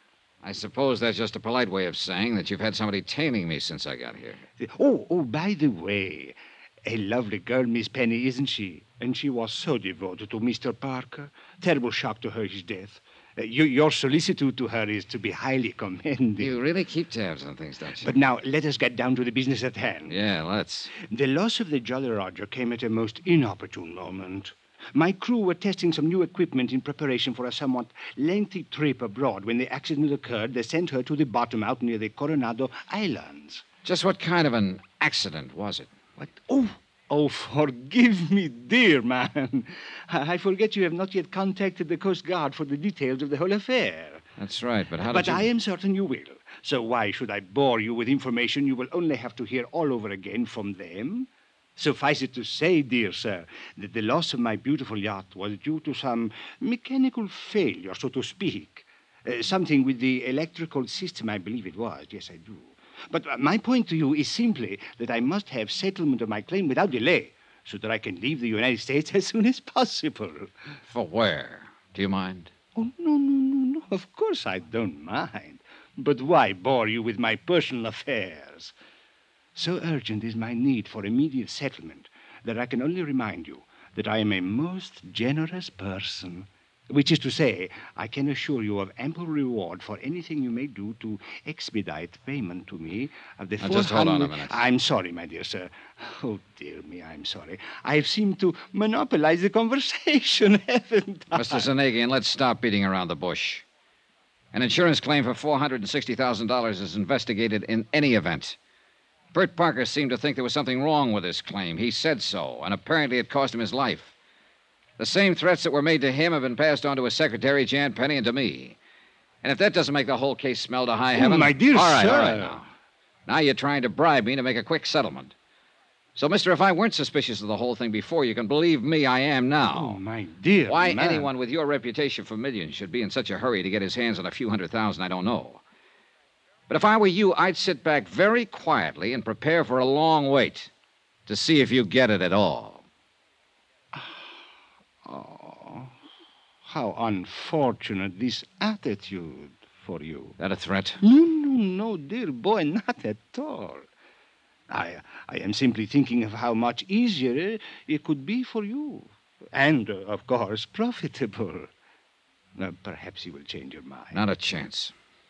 I suppose that's just a polite way of saying that you've had somebody tailing me since I got here. Oh, oh, by the way, a lovely girl, Miss Penny, isn't she? And she was so devoted to Mr. Parker. Terrible shock to her, his death. Uh, you, your solicitude to her is to be highly commended. You really keep tabs on things, don't you? But now, let us get down to the business at hand. Yeah, let's. The loss of the Jolly Roger came at a most inopportune moment. My crew were testing some new equipment in preparation for a somewhat lengthy trip abroad. When the accident occurred, they sent her to the bottom out near the Coronado Islands. Just what kind of an accident was it? What? Oh, oh, forgive me, dear man. I I forget you have not yet contacted the Coast Guard for the details of the whole affair. That's right, but how But did you... I am certain you will. So why should I bore you with information you will only have to hear all over again from them? Suffice it to say, dear sir, that the loss of my beautiful yacht was due to some mechanical failure, so to speak. Uh, something with the electrical system, I believe it was. Yes, I do. But uh, my point to you is simply that I must have settlement of my claim without delay so that I can leave the United States as soon as possible. For where? Do you mind? Oh, no, no, no, no. Of course I don't mind. But why bore you with my personal affairs? So urgent is my need for immediate settlement that I can only remind you that I am a most generous person. Which is to say, I can assure you of ample reward for anything you may do to expedite payment to me of the Now, just hold on a 400 minute. I'm sorry, my dear sir. Oh, dear me, I'm sorry. I've seemed to monopolize the conversation, haven't I? Mr. Zanagian, let's stop beating around the bush. An insurance claim for $460,000 is investigated in any event. Bert Parker seemed to think there was something wrong with his claim. He said so, and apparently it cost him his life. The same threats that were made to him have been passed on to his secretary, Jan Penny, and to me. And if that doesn't make the whole case smell to high Oh, heaven. my dear all right, All sir. right, now. Now you're trying to bribe me to make a quick settlement. So, mister, if I weren't suspicious of the whole thing before, you can believe me, I am now. Oh, my dear. Why man. anyone with your reputation for millions should be in such a hurry to get his hands on a few hundred thousand, I don't know. But if I were you, I'd sit back very quietly and prepare for a long wait to see if you get it at all. Oh, How unfortunate this attitude for you. That a threat? No, no, no, dear boy, not at all. I, I am simply thinking of how much easier it could be for you. And, uh, of course, profitable. Now, perhaps you will change your mind. Not a chance.